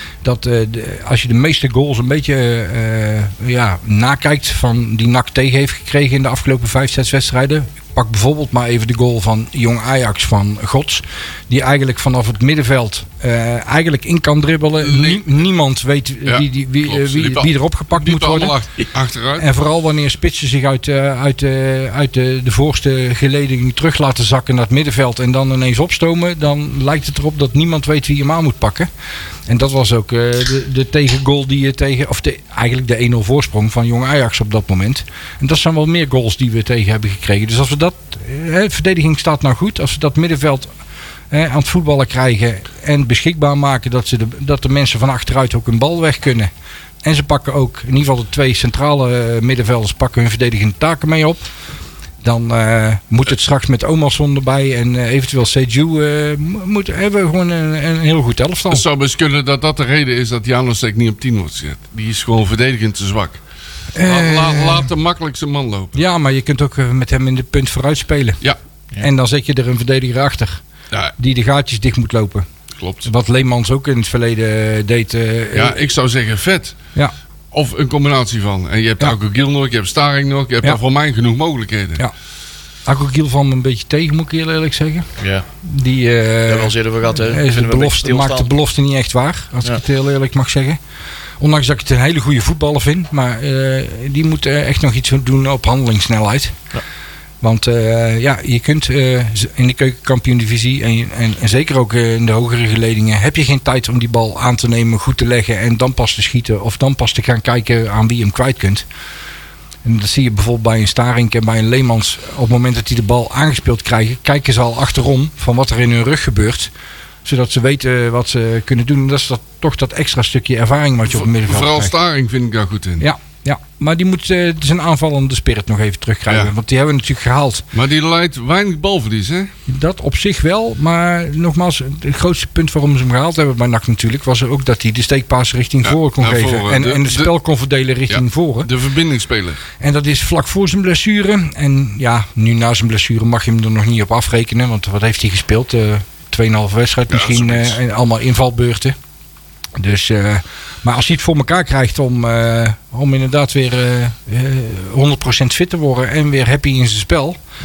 Dat eh, de- als je de meeste goals een beetje eh, ja, nakijkt van die NAC tegen heeft gekregen in de afgelopen 5, 6 wedstrijden. Ik pak bijvoorbeeld maar even de goal van Jong Ajax van Gods. Die eigenlijk vanaf het middenveld eh, eigenlijk in kan dribbelen. Nee. Nie- niemand weet Ja, wie, die, wie, klopt. eh, wie, Liep al- wie erop gepakt Die moet worden. allemaal ach- achteruit. En vooral wanneer spitsen zich uit, eh, uit, eh, uit de, de voorste geleding terug laten zakken naar het middenveld en dan ineens opstomen, dan lijkt het erop dat niemand weet wie hem aan moet pakken. En dat was ook eh, de, de tegengoal die je tegen, of de, eigenlijk de 1-0 voorsprong van Jong Ajax op dat moment. En dat zijn wel meer goals die we tegen hebben gekregen. Dus als we dat, eh, hè, verdediging staat nou goed, als we dat middenveld hè, aan het voetballen krijgen en beschikbaar maken dat, ze de, dat de mensen van achteruit ook hun bal weg kunnen. En ze pakken ook, in ieder geval de twee centrale eh, middenvelders pakken hun verdedigende taken mee op. Dan eh, moet het straks met Omerson erbij en eh, eventueel Seju. eh mo- moet, hebben we gewoon een, een heel goed elftal. Het zou best kunnen dat dat de reden is dat Janosek niet op 10 wordt gezet. Die is gewoon verdedigend te zwak. La- Eh, la- laat de makkelijkste man lopen. Ja, maar je kunt ook eh, met hem in de punt vooruit spelen. Ja, En dan zet je er een verdediger achter. ja Die de gaatjes dicht moet lopen. klopt. Wat Leemans ook in het verleden eh, deed. eh, Ja, ik zou zeggen vet. ja. Of een combinatie van. En je hebt Ja. ook Gil nog, je hebt Staring nog. Je hebt Ja. daar voor mij genoeg mogelijkheden. Ja. Had ik ook heel van me een beetje tegen, moet ik heel eerlijk zeggen. Ja, Die eh, dat was eerder we gehad. hè. is Vinden we het een beetje belofte, maakt de stilstaan. belofte niet echt waar. Als Ja. ik het heel eerlijk mag zeggen. Ondanks dat ik het een hele goede voetballer vind. Maar eh, die moet eh, echt nog iets doen op handelingssnelheid. Want eh, ja, je kunt eh, z- in de keukenkampioen-divisie en, en, en zeker ook eh, in de hogere geledingen... heb je geen tijd om die bal aan te nemen, goed te leggen... en dan pas te schieten of dan pas te gaan kijken aan wie je hem kwijt kunt. En dat zie je bijvoorbeeld bij een Starink en bij een Leemans. Op het moment dat die de bal aangespeeld krijgen, kijken ze al achterom van wat er in hun rug gebeurt. Zodat ze weten eh, wat ze kunnen doen. En dat is dat, toch dat extra stukje ervaring wat je op het middenveld Vooral krijgt. Staring vind ik daar goed in. Ja, ja, maar die moet eh, zijn aanvallende spirit nog even terugkrijgen. Ja. Want die hebben we natuurlijk gehaald. Maar die leidt weinig balverlies, hè? Dat op zich wel, maar nogmaals, het grootste punt waarom ze hem gehaald hebben bij NAC natuurlijk... was er ook dat hij de steekpaas richting Ja, voren kon naar geven. voren. En, De- de- en het spel kon verdelen richting Ja. voren. De verbindingsspeler. En dat is vlak voor zijn blessure. En ja, nu na zijn blessure mag je hem er nog niet op afrekenen. Want wat heeft hij gespeeld? Eh 2,5 wedstrijd Ja, misschien. zoiets. eh, en allemaal invalbeurten. Dus, eh, maar als hij het voor elkaar krijgt om, eh, om inderdaad weer eh, eh, 100% fit te worden. En weer happy in zijn spel.